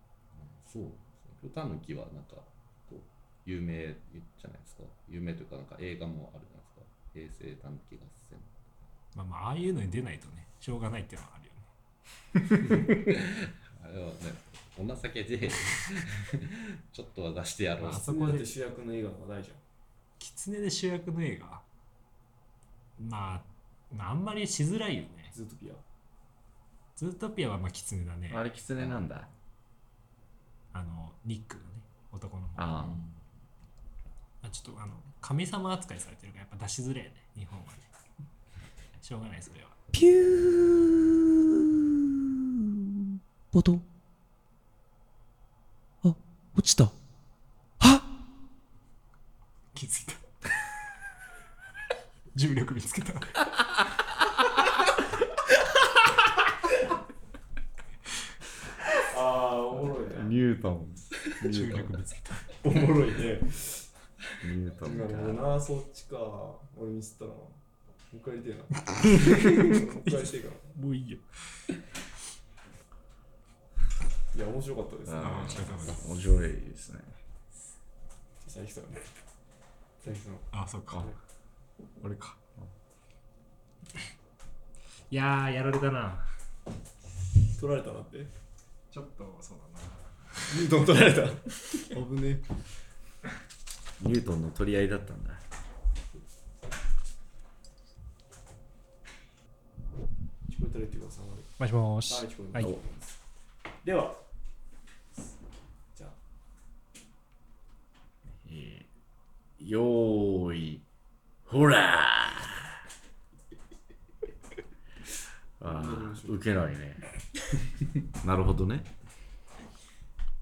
そうですねタヌキはなんかこう有名じゃないですか有名というかなんか映画もあるじゃないですか平成タヌキ合戦まあまあああいうのに出ないとねしょうがないっていうのはあるよねあれはね、お情けで、ちょっとは出してやろうあ。そそここでで主役の映画がないじゃん。キツネで主役の映画まあ、まあ、あんまりしづらいよねズートピア。ズートピアはまあキツネだねあれキツネなんだあのニックのね男の方あまあ、ちょっとあの神様扱いされてるからやっぱ出しづらいよね日本はね しょうがないそれはピューボトンあ落ちた気づいた 重力見つけたああ、おもろいあ。ニュートンニ重ュート力ン見つけたおもろいね。ニュートなるほどンかな、そっちか。俺ミスったな。もう一回やりてえな。もう一回やりてえかもういいよな。いや、面白かったですね。あお疲れ様ですー面白いですね佐伯さんね。佐伯さん。あそっか俺か いやーやられたな取られたなって。ちょっとそうだなニュートン取られた。危ねニュートンの取り合いだったんだ聞こえたら言ってください。もしもーしはい、聞こえはいます。では、じゃあ、えーよーいほらーあーウケないねなるほどね